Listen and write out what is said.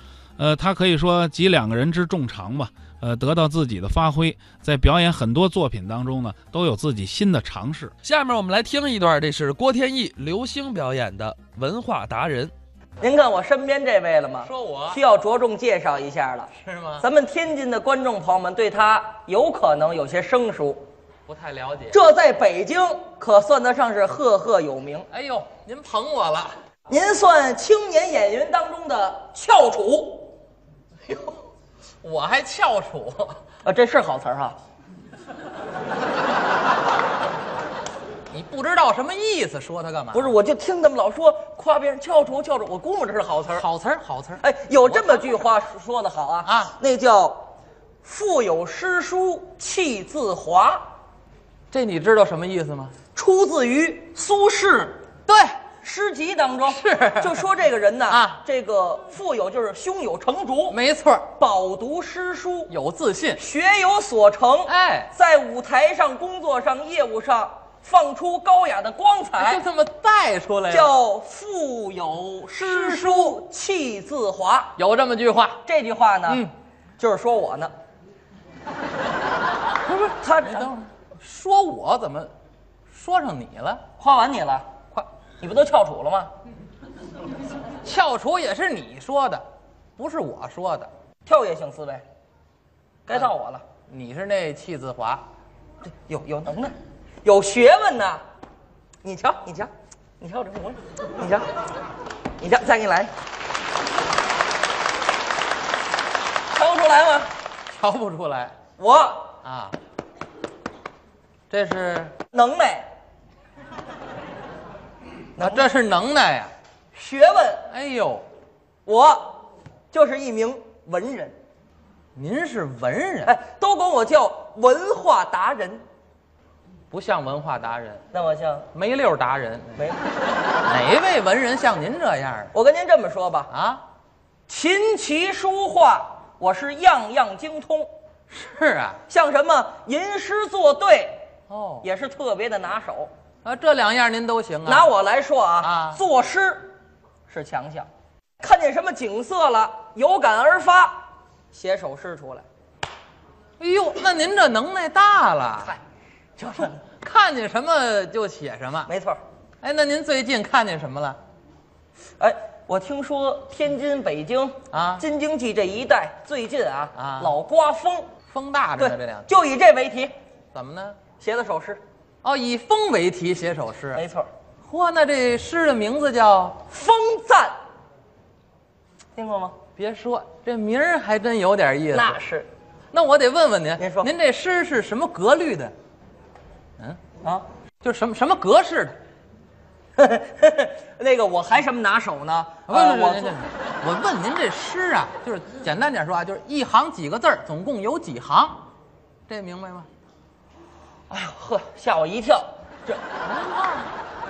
呃，他可以说集两个人之众长吧，呃，得到自己的发挥，在表演很多作品当中呢，都有自己新的尝试。下面我们来听一段，这是郭天意流星表演的《文化达人》。您看我身边这位了吗？说我需要着重介绍一下了。是吗？咱们天津的观众朋友们对他有可能有些生疏，不太了解。这在北京可算得上是赫赫有名。哎呦，您捧我了。您算青年演员当中的翘楚，哎呦，我还翘楚。啊，这是好词儿哈。你不知道什么意思，说它干嘛？不是是，我就听他们老说夸别人翘楚翘楚，我估摸这是好词儿。好词儿，好词儿。哎，有这么句话说的好啊啊那叫“腹有诗书气自华这你知道什么意思吗？”，出自于苏轼对，诗集当中。是就说这个人呢啊这个腹有就是胸有成竹，没错儿，饱读诗书，有自信。学有所成。哎，在舞台上、工作上、业务上放出高雅的光就彩，哎这么带出来了。叫腹有诗书气自华。有这么句话，这句话呢，嗯就是说我呢。不是他你哎等会儿，说我怎么说上你了？夸完你了，快，你不都翘楚了吗？翘楚也是你说的，不是我说的。跳跃性思维，该到我了。你是那气自华，这有有能耐，有学问呐！你瞧，你瞧，你瞧我这模样，你瞧，你瞧，再给你来，瞧不出来吗？瞧不出来我啊。这是能耐，啊，这是能耐呀、学问，哎呦，我就是一名文人，您是文人，哎，都管我叫文化达人。不像文化达人，那我像没溜儿达人。没，哪一位文人像您这样我跟您这么说吧啊？，啊，琴棋书画，我是样样精通，是啊，像什么吟诗作对，哦，也是特别的拿手。啊，这两样您都行啊。拿我来说啊啊，作诗是强项，看见什么景色了，有感而发，写首诗出来。哎呦，那您这能耐大了，嗨，就是 看见什么就写什么。没错儿。哎，那您最近看见什么了？哎，我听说天津、北京啊京津冀这一带最近啊啊老刮风，风大着呢，这两天就以这为题怎么呢？写的首诗，哦，以风为题写首诗。没错儿，嚯，那这诗的名字叫……风赞，听过吗？别说这名儿还真有点意思。那是那我得问问您，您说您这诗是什么格律的？啊， 就是什么什么格式的？那个我还什么拿手呢？不是呃不是，不是我问您这诗啊，就是简单点说啊，就是一行几个字儿，总共有几行，这明白吗？哎呦呵，吓我一跳，这